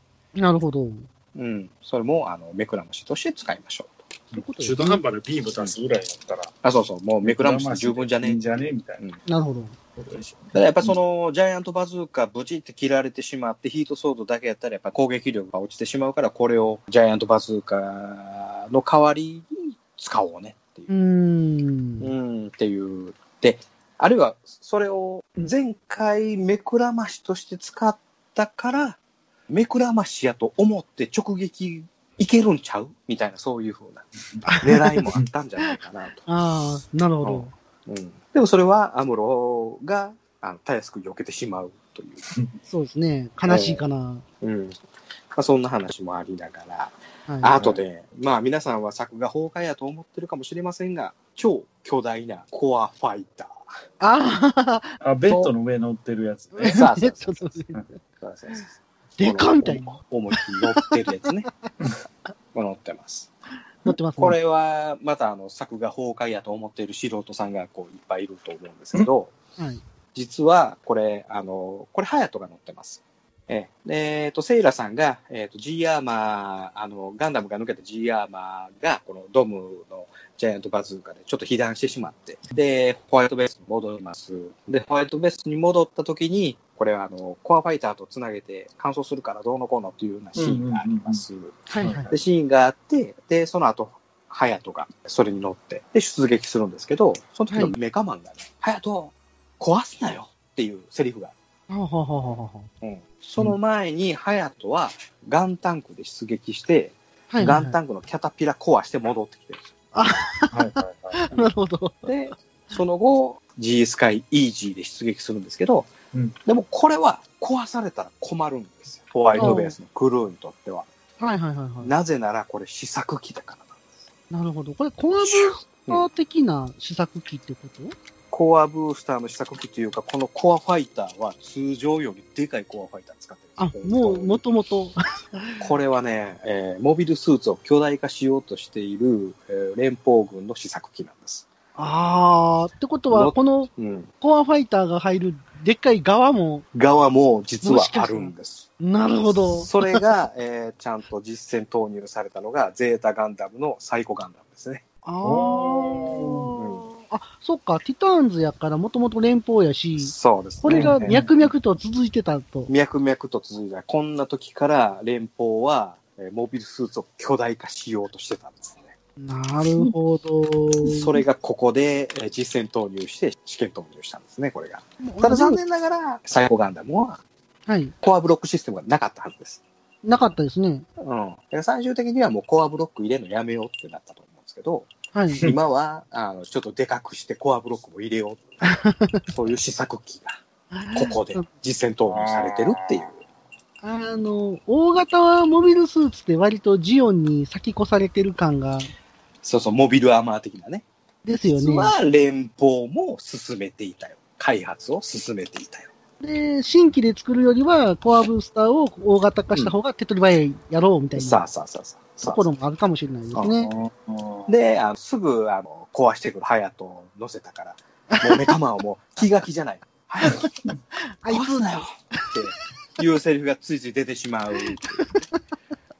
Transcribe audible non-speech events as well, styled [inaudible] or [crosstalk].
なるほど。うん。それも、あの、目くらましとして使いましょうと。中途半端なビーム出すぐらいだったら、あ、そうそう。もう目くらましで十分じゃねえいいんじゃねえみたいななるほど。ことでしょうね。ただやっぱその、ジャイアントバズーカブチって切られてしまって、ヒートソードだけやったらやっぱ攻撃力が落ちてしまうから、これをジャイアントバズーカの代わりに使おうねっていうう。ー。うんん、っていう。で、あるいはそれを前回目くらましとして使ったから、目くらましやと思って直撃いけるんちゃうみたいなそういう風な狙いもあったんじゃないかなと。ああ、なるほど。うん、でもそれはアムロがあのたやすく避けてしまうという。そうですね。悲しいかな。うん。まあ、そんな話もありながら、はい。あとで、まあ皆さんは作画崩壊やと思ってるかもしれませんが、超巨大なコアファイター。ああ、ベッドの上乗ってるやつね。さ [laughs] ああ、ベッドの上そうそうそうでかいみたいな。思いっきり乗ってるや [laughs] つね。乗ってます。乗ってますね。これは、またあの、作画崩壊やと思っている素人さんがこういっぱいいると思うんですけど、はい。実は、これ、あの、これ、ハヤトが乗ってます。えーでえーと、セイラさんが、えっ、と、G アーマー、あの、ガンダムが抜けた G アーマーが、このドムのジャイアントバズーカでちょっと被弾してしまって、で、ホワイトベースに戻ります。で、ホワイトベースに戻った時に、これは、あの、コアファイターとつなげて乾燥するからどうのこうのっていうようなシーンがあります。はいはい。で、シーンがあって、で、その後、ハヤトがそれに乗って、で、出撃するんですけど、その時のメカマンがね、ハヤト、壊すなよっていうセリフがあはあはあはあはあはる。その前に、ハヤトはガンタンクで出撃して、あはい。ガンタン。ンクのキャタピラ壊して戻ってきてるんですよ。はいはいはい。 [laughs] なるほど。で、その後、G スカイイージーで出撃するんですけど、うんでもこれは壊されたら困るんですよ。ホワイトベースのクルーにとっては。はいはいはいはなぜならこれ試作機だからなんです。い。なるほど。これ、コアブースター的な試作機ってことコアブースターの試作機というか、このコアファイターは通常よりでかいコアファイター使ってるあ、もう、もともと。これはね、えーモビルスーツを巨大化しようとしている、えー連邦軍の試作機なんです。あー、ってことは、のこのうん。コアファイターが入るでっかい側も、側も実はあるんです。なるほど。それが、えーちゃんと実戦投入されたのが、ゼータガンダムのサイコガンダムですね。あおー。あ、そっか、ティターンズやからもともと連邦やし、そうですね。これがえー脈々と続いてたと。脈々と続いた。こんな時から連邦は、えーモビルスーツを巨大化しようとしてたんですね。なるほど。それがここでえー実戦投入して試験投入したんですね、これが。もう、ただ残念ながら、サイコガンダムははい。コアブロックシステムがなかったはずです。なかったですね。うん。だから最終的にはもうコアブロック入れるのやめようってなったと思うんですけど、はい。今は、あの、ちょっとでかくしてコアブロックも入れよ [laughs] う。そういう試作機が、ここで実戦投入されてるっていう。あの、大型モビルスーツって割とジオンに先越されてる感が、そうそう、モビルアーマー的なね。ですよ実ね。は連邦も進めていたよ。開発を進めていたよ。で、新規で作るよりは、コアブースターを大型化した方が手っ取り早いやろうみたいさなあさあさあさあ。ところもあるかもしれないですね。で、で、あのすぐあの壊してくるハヤトを乗せたから、もうメカマンはも [laughs] う気が気じゃない。ハヤト、あい壊すなよっていうセリフがついつい出てしまう。